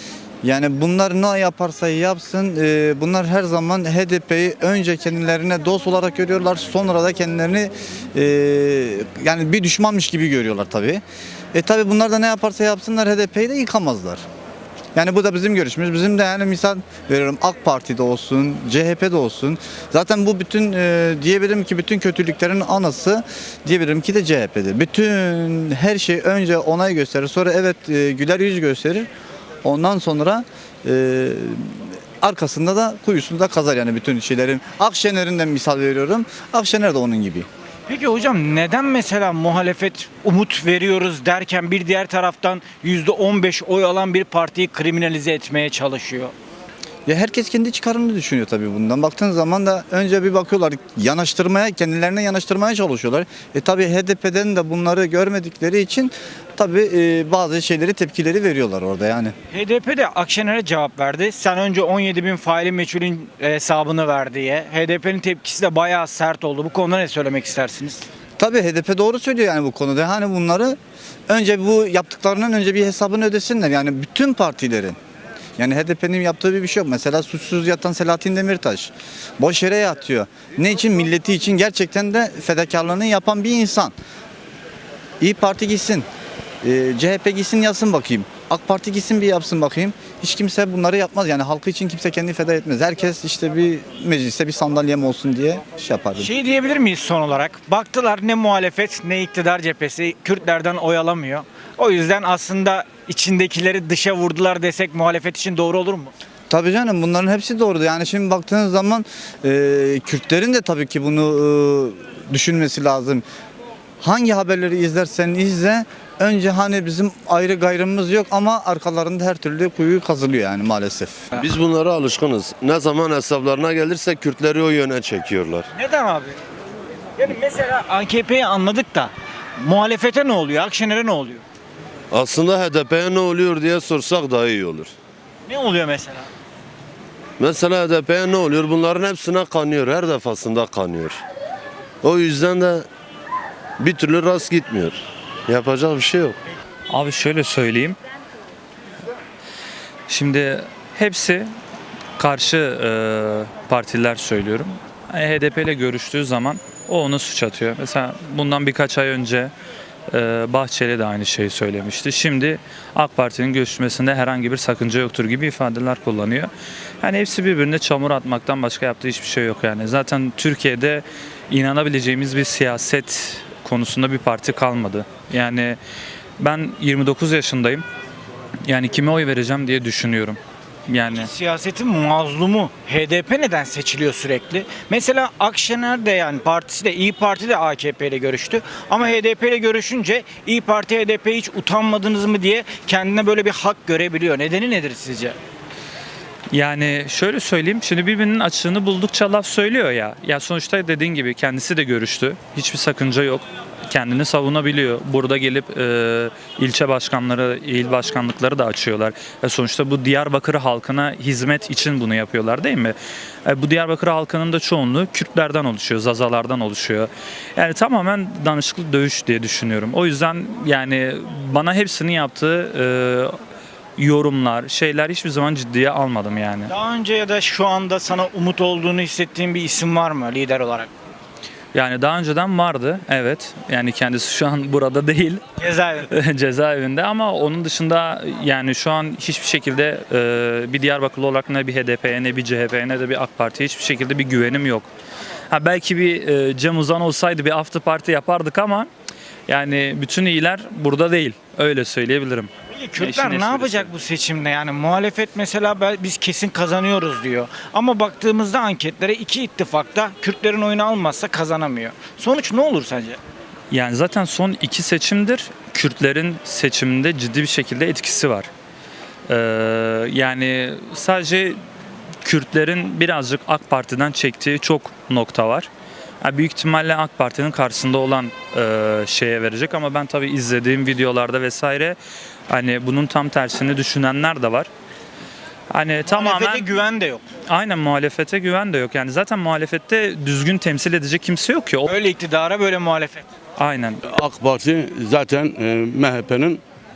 Yani bunlar ne yaparsa yapsın e, bunlar her zaman HDP'yi önce kendilerine dost olarak görüyorlar sonra da kendilerini e, yani bir düşmanmış gibi görüyorlar tabii. E tabii bunlar da ne yaparsa yapsınlar HDP'yi de yıkamazlar. Yani bu da bizim görüşümüz. Bizim de yani misal veriyorum AK Parti'de olsun, CHP'de olsun. Zaten bu bütün e, diyebilirim ki bütün kötülüklerin anası diyebilirim ki de CHP'dir. Bütün her şey önce onay gösterir. Sonra evet e, güler yüz gösterir. Ondan sonra e, arkasında da kuyusunda kazar yani bütün şeylerin. Akşener'in de misal veriyorum. Akşener de onun gibi. Peki hocam neden mesela muhalefet umut veriyoruz derken bir diğer taraftan %15 oy alan bir partiyi kriminalize etmeye çalışıyor? Ya herkes kendi çıkarını düşünüyor tabii bundan. Baktığın zaman da önce bir bakıyorlar yanaştırmaya, kendilerine yanaştırmaya çalışıyorlar. E tabii HDP'den de bunları görmedikleri için tabii e, bazı şeyleri tepkileri veriyorlar orada yani. HDP de Akşener'e cevap verdi. Sen önce 17 bin faili meçhulün hesabını ver diye. HDP'nin tepkisi de bayağı sert oldu. Bu konuda ne söylemek istersiniz? Tabii HDP doğru söylüyor yani bu konuda. Hani bunları önce bu yaptıklarının önce bir hesabını ödesinler. Yani bütün partilerin. Yani HDP'nin yaptığı bir şey yok. Mesela suçsuz yatan Selahattin Demirtaş. Boş yere yatıyor. Ne için? Milleti için gerçekten de fedakarlığını yapan bir insan. İyi Parti gitsin. Ee, CHP gitsin yazsın bakayım. AK Parti gitsin bir yapsın bakayım. Hiç kimse bunları yapmaz. Yani halkı için kimse kendini feda etmez. Herkes işte bir mecliste bir sandalyem olsun diye şey yapar. Şey diyebilir miyiz son olarak? Baktılar ne muhalefet ne iktidar cephesi Kürtlerden oy alamıyor. O yüzden aslında içindekileri dışa vurdular desek muhalefet için doğru olur mu? Tabii canım bunların hepsi doğru. Yani şimdi baktığınız zaman e, Kürtlerin de tabii ki bunu e, düşünmesi lazım. Hangi haberleri izlersen izle önce hani bizim ayrı gayrımız yok ama arkalarında her türlü kuyu kazılıyor yani maalesef. Biz bunlara alışkınız. Ne zaman hesaplarına gelirse Kürtleri o yöne çekiyorlar. Neden abi? Yani mesela AKP'yi anladık da muhalefete ne oluyor? Akşener'e ne oluyor? Aslında HDP'ye ne oluyor diye sorsak daha iyi olur. Ne oluyor mesela? Mesela HDP'ye ne oluyor? Bunların hepsine kanıyor. Her defasında kanıyor. O yüzden de bir türlü rast gitmiyor. Yapacak bir şey yok. Abi şöyle söyleyeyim. Şimdi hepsi karşı e, partiler söylüyorum. Yani HDP ile görüştüğü zaman o onu suç atıyor. Mesela bundan birkaç ay önce Bahçeli de aynı şeyi söylemişti. Şimdi AK Parti'nin görüşmesinde herhangi bir sakınca yoktur gibi ifadeler kullanıyor. Yani hepsi birbirine çamur atmaktan başka yaptığı hiçbir şey yok yani. Zaten Türkiye'de inanabileceğimiz bir siyaset konusunda bir parti kalmadı. Yani ben 29 yaşındayım. Yani kime oy vereceğim diye düşünüyorum. Yani Siyasetin mazlumu HDP neden seçiliyor sürekli? Mesela Akşener de yani partisi de İyi Parti de AKP ile görüştü. Ama HDP ile görüşünce İyi Parti HDP hiç utanmadınız mı diye kendine böyle bir hak görebiliyor. Nedeni nedir sizce? yani şöyle söyleyeyim. Şimdi birbirinin açığını buldukça laf söylüyor ya. Ya sonuçta dediğin gibi kendisi de görüştü. Hiçbir sakınca yok. Kendini savunabiliyor. Burada gelip e, ilçe başkanları, il başkanlıkları da açıyorlar. E, sonuçta bu Diyarbakır halkına hizmet için bunu yapıyorlar değil mi? E, bu Diyarbakır halkının da çoğunluğu Kürtlerden oluşuyor, Zazalardan oluşuyor. Yani tamamen danışıklı dövüş diye düşünüyorum. O yüzden yani bana hepsini yaptığı e, yorumlar, şeyler hiçbir zaman ciddiye almadım yani. Daha önce ya da şu anda sana umut olduğunu hissettiğin bir isim var mı lider olarak? Yani daha önceden vardı evet. Yani kendisi şu an burada değil Cezaevi. cezaevinde ama onun dışında yani şu an hiçbir şekilde e, bir Diyarbakırlı olarak ne bir HDP'ye ne bir CHP'ye ne de bir AK Parti'ye hiçbir şekilde bir güvenim yok. Ha belki bir e, Cem Uzan olsaydı bir after parti yapardık ama yani bütün iyiler burada değil. Öyle söyleyebilirim. Peki Kürtler ne yapacak bu seçimde? Yani muhalefet mesela biz kesin kazanıyoruz diyor. Ama baktığımızda anketlere iki ittifakta Kürtlerin oyunu almazsa kazanamıyor. Sonuç ne olur sence? Yani zaten son iki seçimdir Kürtlerin seçiminde ciddi bir şekilde etkisi var. Ee, yani sadece Kürtlerin birazcık AK Parti'den çektiği çok nokta var. Yani büyük ihtimalle AK Parti'nin karşısında olan e, şeye verecek ama ben tabii izlediğim videolarda vesaire hani bunun tam tersini düşünenler de var. Hani tamamen Muhalefete güven de yok. aynen muhalefete güven de yok. Yani zaten muhalefette düzgün temsil edecek kimse yok ki. O, Öyle iktidara böyle muhalefet. aynen. AK Parti zaten e, MHP'nin